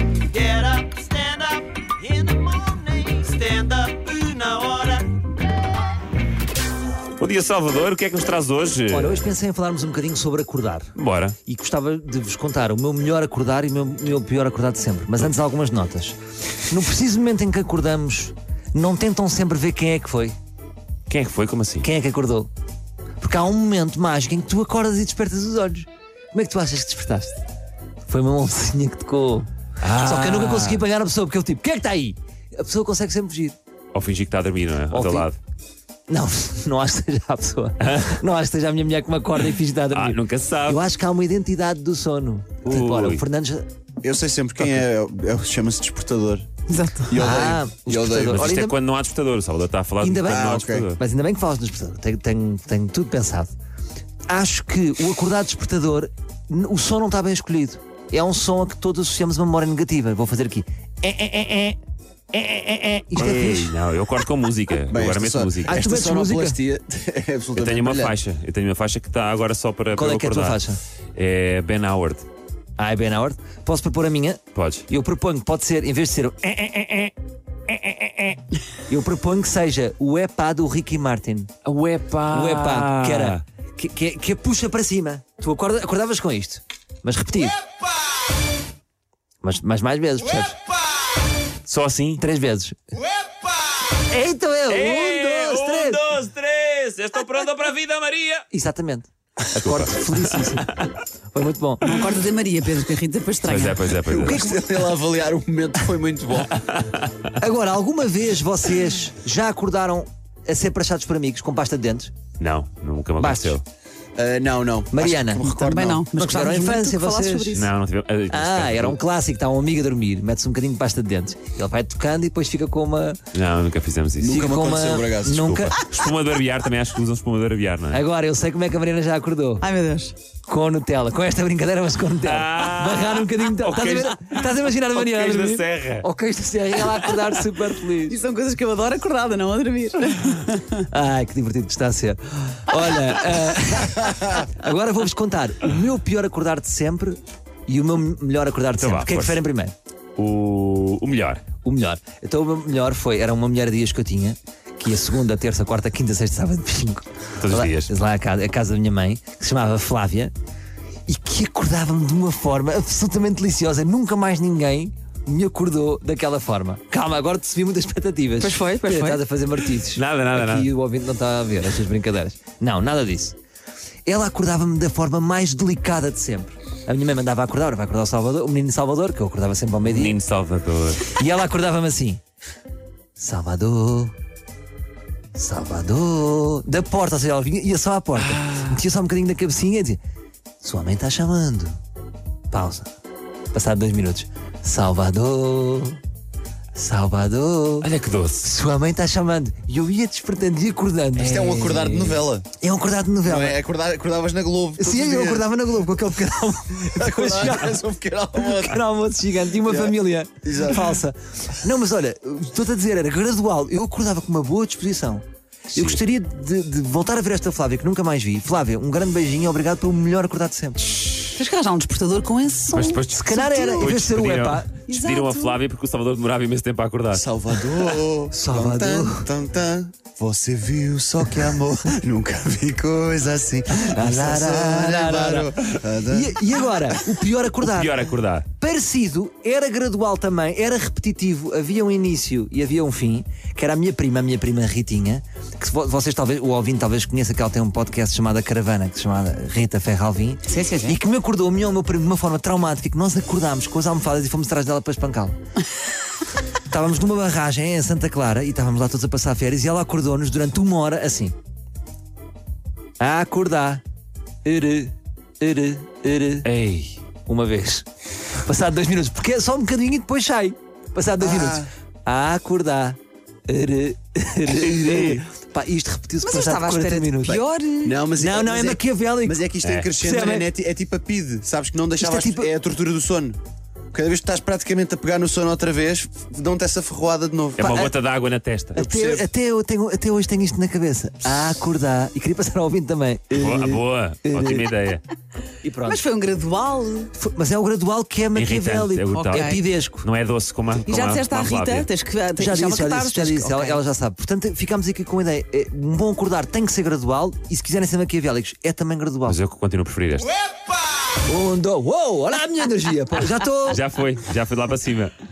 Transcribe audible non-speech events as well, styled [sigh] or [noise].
Get up, stand up in the morning. Stand up na hora. Bom dia, Salvador. O que é que nos traz hoje? Olha, hoje pensei em falarmos um bocadinho sobre acordar. Bora. E gostava de vos contar o meu melhor acordar e o meu, meu pior acordar de sempre. Mas antes, algumas notas. No preciso momento em que acordamos, não tentam sempre ver quem é que foi, Quem é que foi? Como assim? quem é que acordou. Porque há um momento mágico em que tu acordas e despertas os olhos. Como é que tu achas que despertaste? Foi uma mãozinha que tocou. Ah. Só que eu nunca consegui apanhar a pessoa, porque eu tipo, quem é que está aí? A pessoa consegue sempre fugir. Ou fingir que está a dormir, não é? Ao Ou teu fi- lado. Não, [laughs] não acho que seja a pessoa. Não acho que seja a minha mulher que me acorda e finge que está a Ah, dormir. nunca se sabe. Eu acho que há uma identidade do sono. Tipo, olha, Ui. o Fernandes. Eu sei sempre quem é, é- chama-se despertador. Exato. E eu odeio. ah, E eu odeio. o despertador. Mas Olha, isto é ainda- quando não há despertador. O Salvador está a falar de Ainda quando bem- não há Ah, ok. despertador. Mas ainda bem que falas no despertador. Tenho, tenho, tenho tudo pensado. Acho que o acordar despertador, n- o som não está bem escolhido. É um som a que todos associamos uma memória negativa. Vou fazer aqui. É, é, é, é. É, é, é, é. Isto é Ei, fixe. não, eu acordo com música. Eu agora esta meto só- música. Ah, tu Esta metes sonoplastia [laughs] é Eu absolutamente. tenho uma brilhante. faixa. Eu tenho uma faixa que está agora só para. Qual para é eu que é a tua acordar. faixa? É Ben Howard. Ah, é bem na hora. Posso propor a minha? Podes. Eu proponho que pode ser, em vez de ser o. É, é, é, é. É, é, é, é. Eu proponho que seja o epá do Ricky Martin. A Uepa. O epá, que era. Que, que, que a puxa para cima. Tu acorda- acordavas com isto. Mas repetido. Mas, mas mais vezes, percebes? Só assim? Três vezes. Eita, eu! É, Um, dois, três! Um, dois, três. Eu Estou pronto para a vida, Maria. Exatamente. Acorde felicíssimo. Foi muito bom. Acorda da Maria, Pedro, que a Rita depois estranha. Pois é, pois é, pois é. Ele a avaliar o momento foi [laughs] muito bom. Agora, alguma vez vocês já acordaram a ser prachados por amigos com pasta de dentes? Não, nunca me Bastos. aconteceu. Ah, não, não. Mariana. Acho que me recordo, Também não, Não tiveram mas gostávamos muito infância, que falasses vocês? sobre isso. Não, não tive. Ah, era um clássico. Está um amigo a dormir, mete-se um bocadinho de pasta de dentes. Ele vai tocando e depois fica com uma. Não, nunca fizemos isso. Nunca fica me com aconteceu, uma... por acaso, Nunca. Espuma de barbear, também acho que usam espuma de barbear, não é? Agora, eu sei como é que a Mariana já acordou. Ai meu Deus. Com a Nutella, com esta brincadeira, mas com a Nutella. Ah! Barrar um bocadinho de Ao Estás a queijo- ver- Estás a imaginar a Mariana? queijo a da dormir? serra. Ao queijo da serra, e ela a acordar super feliz. E são coisas que eu adoro acordada, não a dormir. Ai, que divertido que está a ser. Olha, ah, agora vou-vos contar o meu pior acordar de sempre e o meu melhor acordar de Então sempre. vá, O que é que força. preferem primeiro? O, o melhor. O melhor. Então o meu melhor foi, era uma mulher de dias que eu tinha, que ia segunda, terça, quarta, quinta, sexta, sábado, domingo. Todos os lá, dias. Lá a casa, a casa da minha mãe, que se chamava Flávia, e que acordava-me de uma forma absolutamente deliciosa. Nunca mais ninguém me acordou daquela forma. Calma, agora te subi muitas expectativas. Pois foi, pois Pedro, foi. Estás a fazer martícios. Nada, nada, Aqui o ouvinte não está a ver as suas brincadeiras. Não, nada disso. Ela acordava-me da forma mais delicada de sempre. A minha mãe mandava acordar, "Ora, vai acordar o Salvador, o menino Salvador, que eu acordava sempre ao meio-dia. Menino Salvador. E ela acordava-me assim: Salvador, Salvador. Da porta, ou seja, ela vinha, ia só à porta. Ah. Metia só um bocadinho da cabecinha e dizia: Sua mãe está chamando. Pausa. Passado dois minutos: Salvador, Salvador. Olha que doce. Sua mãe está chamando. E eu ia despertando e acordando. Isto é um acordar de novela. É um acordar de novela. Não é? Acordar, acordavas na Globo. todos os Sim, eu dias. acordava na Globo com aquele pequeno almoço. [laughs] Acordavas [laughs] um pequeno [laughs] almoço. Era um almoço gigante e uma família Exato. falsa. Não, mas olha, estou-te a dizer, era gradual. Eu acordava com uma boa disposição. Eu gostaria de, de voltar a ver esta Flávia, que nunca mais vi. Flávia, um grande beijinho e obrigado pelo melhor acordar de sempre. Tens que arranjar um despertador com esse som. Mas depois Se calhar era, em depois vez de ser o despediram- epá. Despediram a Exato. Flávia porque o Salvador demorava imenso tempo a acordar. Salvador. [laughs] Salvador. Tam, tam, tam. Você viu só que amor. [laughs] Nunca vi coisa [laughs] assim. E, e agora, o pior acordar. Pior acordar. Parecido, era gradual também, era repetitivo, havia um início e havia um fim, que era a minha prima, a minha prima Ritinha, que se vo- vocês talvez, o ouvinte talvez conheça que ela tem um podcast chamado A Caravana, que se chama Rita Ferralvim, Sim, sim, sim. e que me acordou a mim ou o meu primo de uma forma traumática, que nós acordámos com as almofadas e fomos atrás dela para [laughs] espancá-la. estávamos numa barragem em Santa Clara e estávamos lá todos a passar férias e ela acordou-nos durante uma hora assim. A acordar. Ere, ere, ere Ei. uma vez. Passado dois minutos, porque é só um bocadinho e depois sai. Passado Ah. dois minutos. A acordar. Ere, ere, ere. Pá, isto repetiu-se Mas eu passado estava à 40 espera de minutos. pior. Não, mas Não, não, é maquiavélico. Mas é que isto É. é, crescendo, Percebem? é, ti- é tipo a PID, sabes que não deixava Isto é as- tipo- é a tortura do sono. Cada vez que estás praticamente a pegar no sono outra vez, dão-te essa ferroada de novo. É uma gota de água na testa. Até, percebo. até eu tenho, até hoje tenho isto na cabeça. A acordar. E queria passar ao ouvinte também. Boa, boa, ótima ideia. E pronto. Mas Mas, foi um gradual. foi- mas é o gradual que é Irritante, é maquiavélico. brutal. É pidesco. Não é doce como a E já disseste à Rita, tens que tens Já que disse, já chamar disse, já disse, catástrofes. ela, Ok. ela já sabe. Portanto, ficámos aqui com a ideia. É, Um bom acordar tem que ser gradual e se quiserem ser maquiavélicos, é também gradual. Mas eu continuo a preferir esta. Um, dois, uou, olha a minha energia. pá. Já estou. [laughs] Já foi, já foi lá para cima.